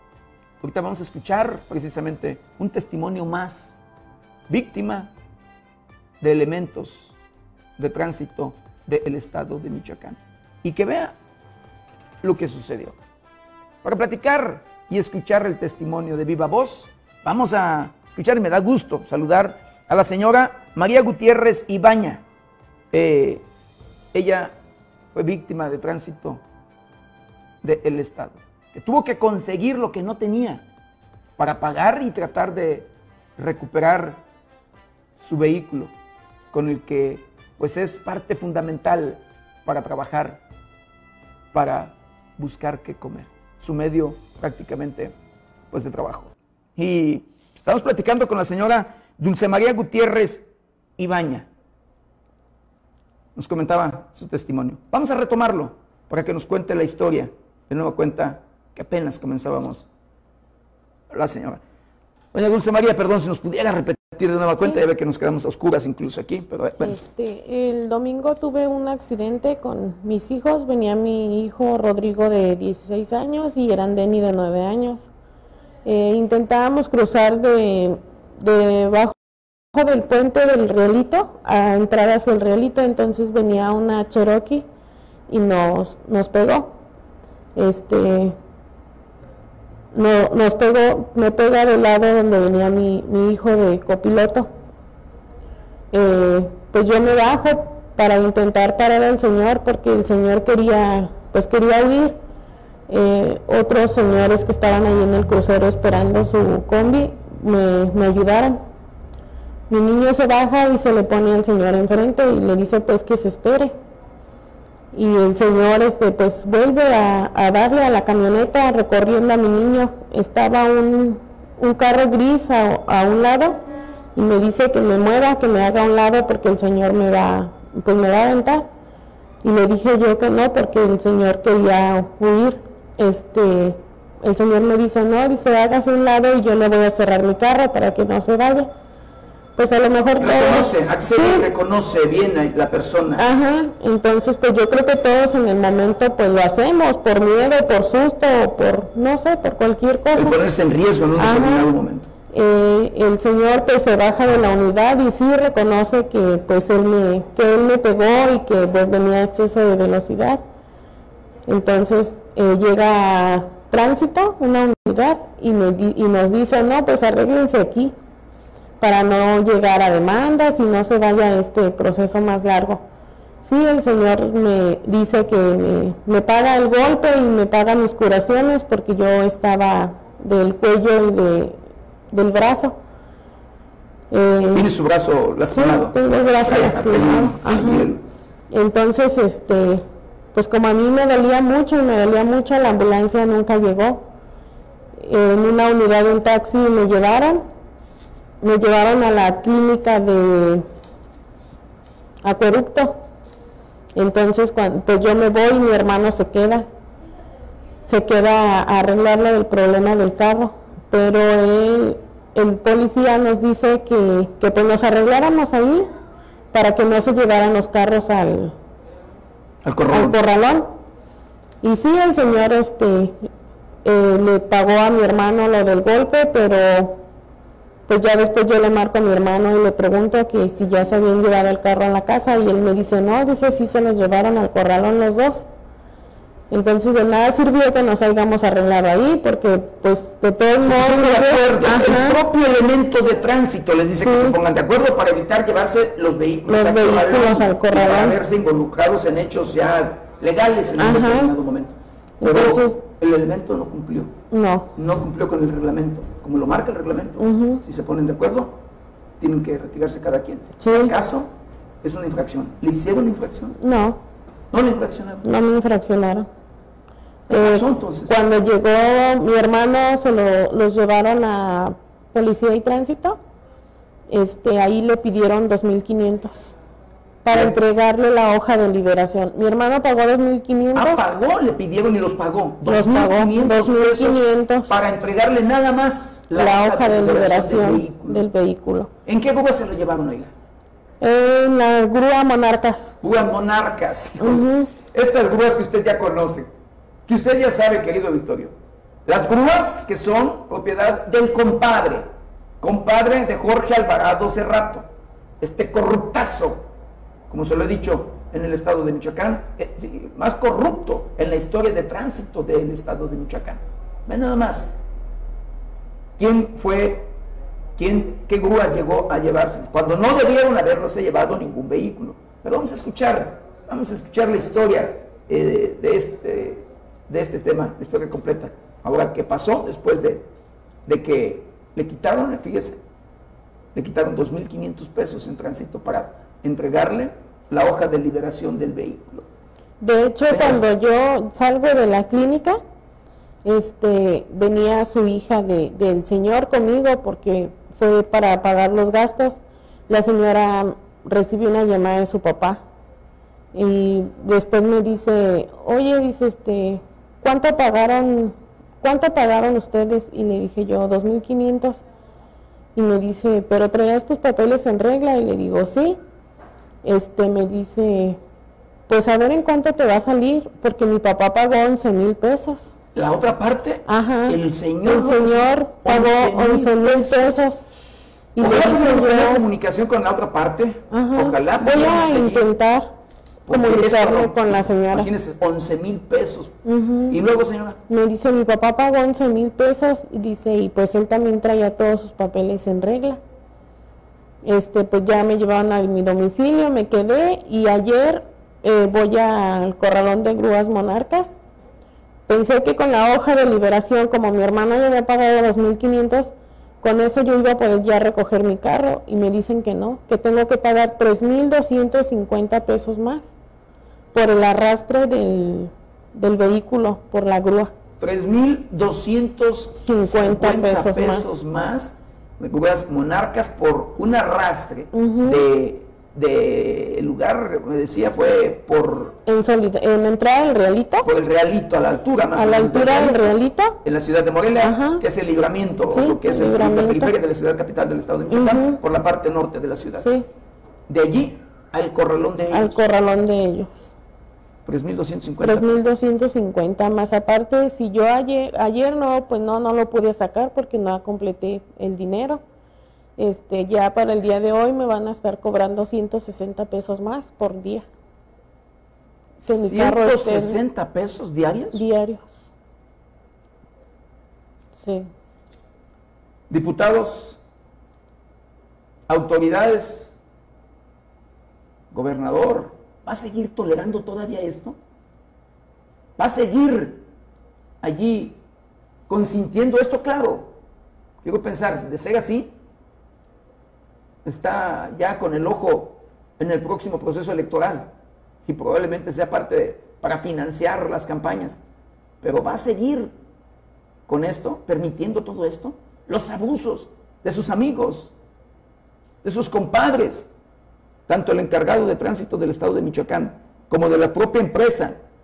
Ahorita vamos a escuchar precisamente un testimonio más, víctima de elementos de tránsito del estado de Michoacán. Y que vea lo que sucedió. Para platicar y escuchar el testimonio de viva voz, vamos a escuchar y me da gusto saludar a la señora María Gutiérrez Ibaña. Eh, ella fue víctima de tránsito del Estado, tuvo que conseguir lo que no tenía para pagar y tratar de recuperar su vehículo, con el que pues es parte fundamental para trabajar, para buscar qué comer, su medio prácticamente pues de trabajo. Y estamos platicando con la señora Dulce María Gutiérrez Ibaña. Nos comentaba su testimonio. Vamos a retomarlo para que nos cuente la historia. De nueva cuenta que apenas comenzábamos. La señora. Doña Dulce María, perdón, si nos pudiera repetir de nueva cuenta, ya ve que nos quedamos a oscuras incluso aquí, pero bueno. Este, el domingo tuve un accidente con mis hijos, venía mi hijo Rodrigo de 16 años y eran Denny de 9 años. Eh, intentábamos cruzar de, debajo del puente del Rielito a entrar hacia el Rielito, entonces venía una Cherokee y nos, nos pegó. Este, no, nos pegó, me pega del lado donde venía mi, mi hijo de copiloto. Eh, pues yo me bajo para intentar parar al señor porque el señor quería, pues quería huir. Eh, otros señores que estaban ahí en el crucero esperando su combi me, me ayudaron. Mi niño se baja y se le pone al señor enfrente y le dice pues que se espere y el señor este pues vuelve a, darle a la camioneta recorriendo a mi niño. Estaba un, carro gris a, un lado y me dice que me mueva que me haga a un lado porque el señor me va pues me va a aventar. Y le dije yo que no porque el señor quería huir. Este el señor me dice no dice hágase a un lado y yo le voy a cerrar mi carro para que no se vaya pues a lo mejor reconoce, todos, accede reconoce bien la persona. Ajá, entonces pues yo creo que todos en el momento pues lo hacemos por miedo, por susto, por no sé, por cualquier cosa. El ponerse en riesgo en un determinado momento. Eh, el señor pues se baja de la unidad y sí reconoce que pues él me, que él me pegó y que pues venía exceso de velocidad. Entonces eh, llega a tránsito, una unidad, y, me, y nos dice, no, pues arréglense aquí para no llegar a demandas y no se vaya este proceso más largo. Sí, el Señor me dice que me, paga el golpe y me paga mis curaciones porque yo estaba del cuello y de, del brazo. Eh, ¿Tiene su brazo lastimado? Sí, tengo el brazo lastimado. Entonces, este, pues como a mí me dolía mucho y me dolía mucho, la ambulancia nunca llegó. En una unidad de un taxi me llevaron me llevaron a la clínica de acueducto. Entonces, cuando, pues yo me voy y mi hermano se queda. Se queda a arreglarle el problema del carro. Pero el policía nos dice que, que pues nos arregláramos ahí para que no se llevaran los carros al, al corralón. corralón. Y sí, el señor este, eh, le pagó a mi hermano lo del golpe, pero pues ya después yo le marco a mi hermano y le pregunto que si ya se habían llevado el carro a la casa y él me dice, no, dice, sí se los llevaron al corralón los dos. Entonces de nada sirvió que nos hayamos arreglado ahí porque pues de todos modos... el propio elemento de tránsito les dice que se pongan de acuerdo para evitar llevarse los vehículos, los vehículos al corralón. Para verse involucrados en hechos ya legales en un determinado momento. Entonces, el elemento no cumplió. No. No cumplió con el reglamento. Como lo marca el reglamento, si se ponen de acuerdo, tienen que retirarse cada quien. Si acaso es una infracción. ¿Le hicieron infracción? No. ¿No le infraccionaron? No me infraccionaron. ¿Qué pasó eh, entonces? Cuando llegó mi hermano, se lo, los llevaron a Policía y Tránsito. Este, ahí le pidieron 2.500 para entregarle la hoja de liberación. Mi hermano pagó 2.500. Ah, pagó, le pidieron y los pagó. 2.500 para entregarle nada más la, hoja de, liberación, del, vehículo. ¿En qué grúa se lo llevaron, oiga? En la grúa Monarcas. Grúa Monarcas. Estas grúas que usted ya conoce, que usted ya sabe, querido Victorio, Las grúas que son propiedad del compadre, compadre de Jorge Alvarado Cerrato, este corruptazo, como se lo he dicho en el estado de Michoacán, eh, más corrupto en la historia de tránsito del estado de Michoacán. Ve nada más. ¿Quién fue, quién, qué grúa llegó a llevarse? Cuando no debieron haberlos llevado ningún vehículo. Pero vamos a escuchar, vamos a escuchar la historia eh, de, este, de este tema, la historia completa. Ahora, ¿qué pasó después de, de que le quitaron, fíjese, le quitaron 2.500 pesos en tránsito para entregarle la hoja de liberación del vehículo? De hecho, cuando yo salgo de la clínica, este, venía su hija de, del señor conmigo porque fue para pagar los gastos. La señora recibió una llamada de su papá y después me dice, oye, dice, este, ¿cuánto pagaron, cuánto pagaron ustedes? Y le dije yo, 2.500. Y me dice, ¿pero traías tus papeles en regla? Y le digo, sí. Este, me dice, pues a ver en cuánto te va a salir, porque mi papá pagó 11 mil pesos. La otra parte, Ajá. el señor, el señor pagó 11 mil pesos. Y Ojalá comunicación con la otra parte. Ajá. Ojalá. Voy a intentar comunicarme con la señora. Imagínese, 11 mil pesos. Y luego, señora. Me dice, mi papá pagó 11 mil pesos. Y dice, y pues él también traía todos sus papeles en regla. Este, pues ya me llevaron a mi domicilio, me quedé. Y ayer eh, voy al corralón de grúas monarcas. Pensé que con la hoja de liberación, como mi hermano ya había pagado 2.500, con eso yo iba a poder ya recoger mi carro y me dicen que no, que tengo que pagar 3.250 pesos más por el arrastre del, vehículo, por la grúa. 3.250 pesos, pesos más. más, monarcas por un arrastre de de el lugar, me decía, fue por... En, en entrada del Realito. Por el Realito, a la altura más A la altura del Realito. En la ciudad de Morelia, que es el libramiento, que es el, la periferia de la ciudad capital del estado de Michoacán, por la parte norte de la ciudad. Sí. De allí al corralón de ellos. Al corralón de ellos. 3.250. 3.250 más aparte, si yo ayer, ayer no, pues no, no lo pude sacar porque no completé el dinero este, ya para el día de hoy me van a estar cobrando 160 pesos más por día. Que mi ¿160 pesos diarios? Diarios. Sí. Diputados, autoridades, gobernador, ¿va a seguir tolerando todavía esto? ¿Va a seguir allí consintiendo esto? Claro. Quiero pensar, de ser así, está ya con el ojo en el próximo proceso electoral y probablemente sea parte para financiar las campañas. Pero va a seguir con esto, permitiendo todo esto, los abusos de sus amigos, de sus compadres, tanto el encargado de tránsito del estado de Michoacán como de la propia empresa,